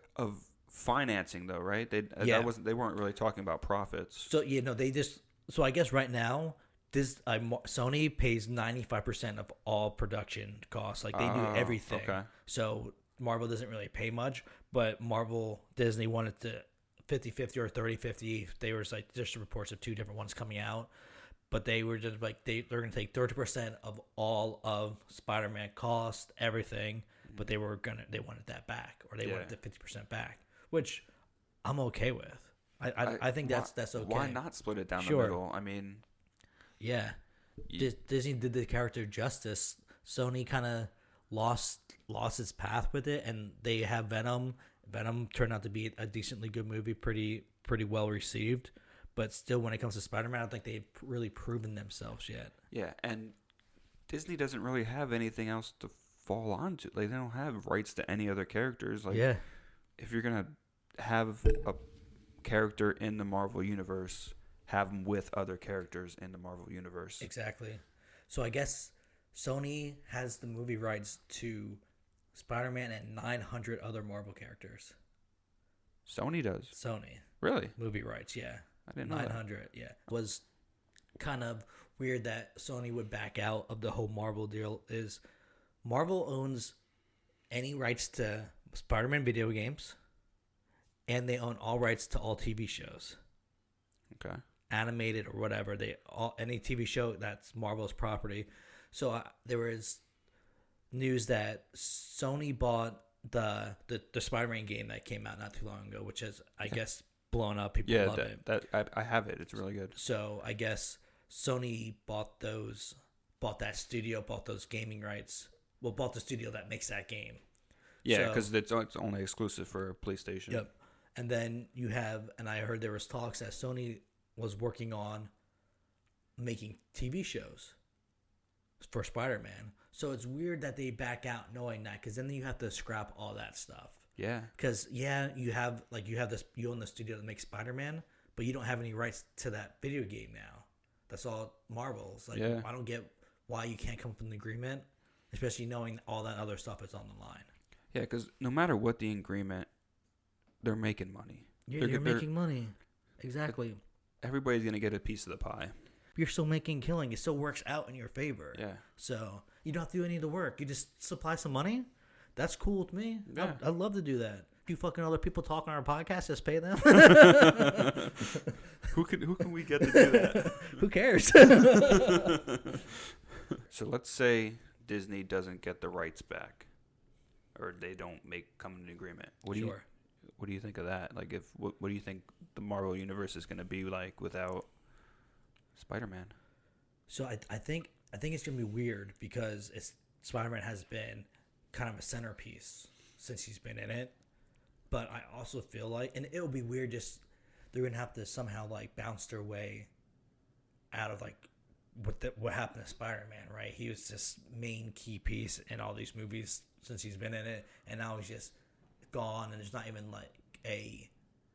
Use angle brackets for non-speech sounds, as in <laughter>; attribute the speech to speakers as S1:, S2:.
S1: of financing though, right? They uh,
S2: Yeah.
S1: that wasn't they weren't really talking about profits.
S2: So you know they just so I guess right now this uh, Mo- Sony pays ninety five percent of all production costs. Like they
S1: Ah,
S2: do everything.
S1: okay.
S2: So Marvel doesn't really pay much, but Marvel Disney wanted to 50-50 or 30-50. They were like just reports of two different ones coming out. But they were just like they they're gonna take thirty percent of all of Spider Man cost, everything. But they were gonna they wanted that back, or they
S1: Yeah.
S2: wanted the fifty percent back, which I'm okay with. I I, I, think
S1: why-
S2: that's that's okay.
S1: Why not split it down
S2: Sure.
S1: the middle? I mean,
S2: Yeah. Dis- Disney did the character justice. Sony kind of lost lost its path with it, and they have Venom. Venom turned out to be a decently good movie, pretty pretty well received. But still, when it comes to Spider Man, I don't think they've really proven themselves yet.
S1: yeah, and Disney doesn't really have anything else to fall onto. Like they don't have rights to any other characters. Like
S2: yeah,
S1: if you're gonna have a character in the Marvel universe, have them with other characters in the Marvel universe.
S2: exactly. So I guess Sony has the movie rights to Spider Man and 900 other Marvel characters.
S1: Sony does.
S2: Sony
S1: Really?
S2: movie rights. Yeah,
S1: I didn't know.
S2: nine
S1: That.
S2: hundred. Yeah, was kind of weird that Sony would back out of the whole Marvel deal. Is Marvel owns any rights to Spider-Man video games, and they own all rights to all TV shows.
S1: Okay.
S2: animated or whatever. They all any TV show that's Marvel's property. So uh, there was news that Sony bought the the, the Spider-Man game that came out not too long ago, which has I guess blown up. People
S1: Yeah,
S2: love it.
S1: that, that I, I have it. It's really good.
S2: So I guess Sony bought those, bought that studio, bought those gaming rights. Well, bought the studio that makes that game.
S1: Yeah,
S2: So-
S1: because it's, it's only exclusive for PlayStation.
S2: Yep. And then you have, and I heard there was talks that Sony was working on making TV shows for Spider Man. So it's weird that they back out knowing that, because then you have to scrap all that stuff.
S1: Yeah.
S2: Because yeah, you have like you have this, you own the studio that makes Spider Man, but you don't have any rights to that video game now. That's all Marvel's. Like
S1: Yeah.
S2: I don't get why you can't come up with an agreement, especially knowing all that other stuff is on the line.
S1: Yeah, because no matter what the agreement, they're making money.
S2: You're,
S1: They're-
S2: you're
S1: they're-
S2: making money. Exactly.
S1: Everybody's gonna get a piece of the pie.
S2: you're still making killing. It still works out in your favor.
S1: Yeah.
S2: So you don't have to do any of the work. You just supply some money. That's cool with me.
S1: Yeah.
S2: I, would love to do that. Do fucking other people talk on our podcast? Just pay them. <laughs>
S1: Who can who can we get to do
S2: <laughs>
S1: that?
S2: Who cares?
S1: so let's say Disney doesn't get the rights back, or they don't make come to an agreement. What do
S2: sure.
S1: you what do you think of that? Like, if what what do you think the Marvel universe is gonna be like without Spider Man?
S2: So I, I think I think it's gonna be weird because it's Spider-Man has been kind of a centerpiece since he's been in it. But I also feel like, and it'll be weird. Just they're gonna have to somehow like bounce their way out of like what the, what happened to Spider-Man. Right? He was this main key piece in all these movies since he's been in it, and now he's just gone, and there's not even like a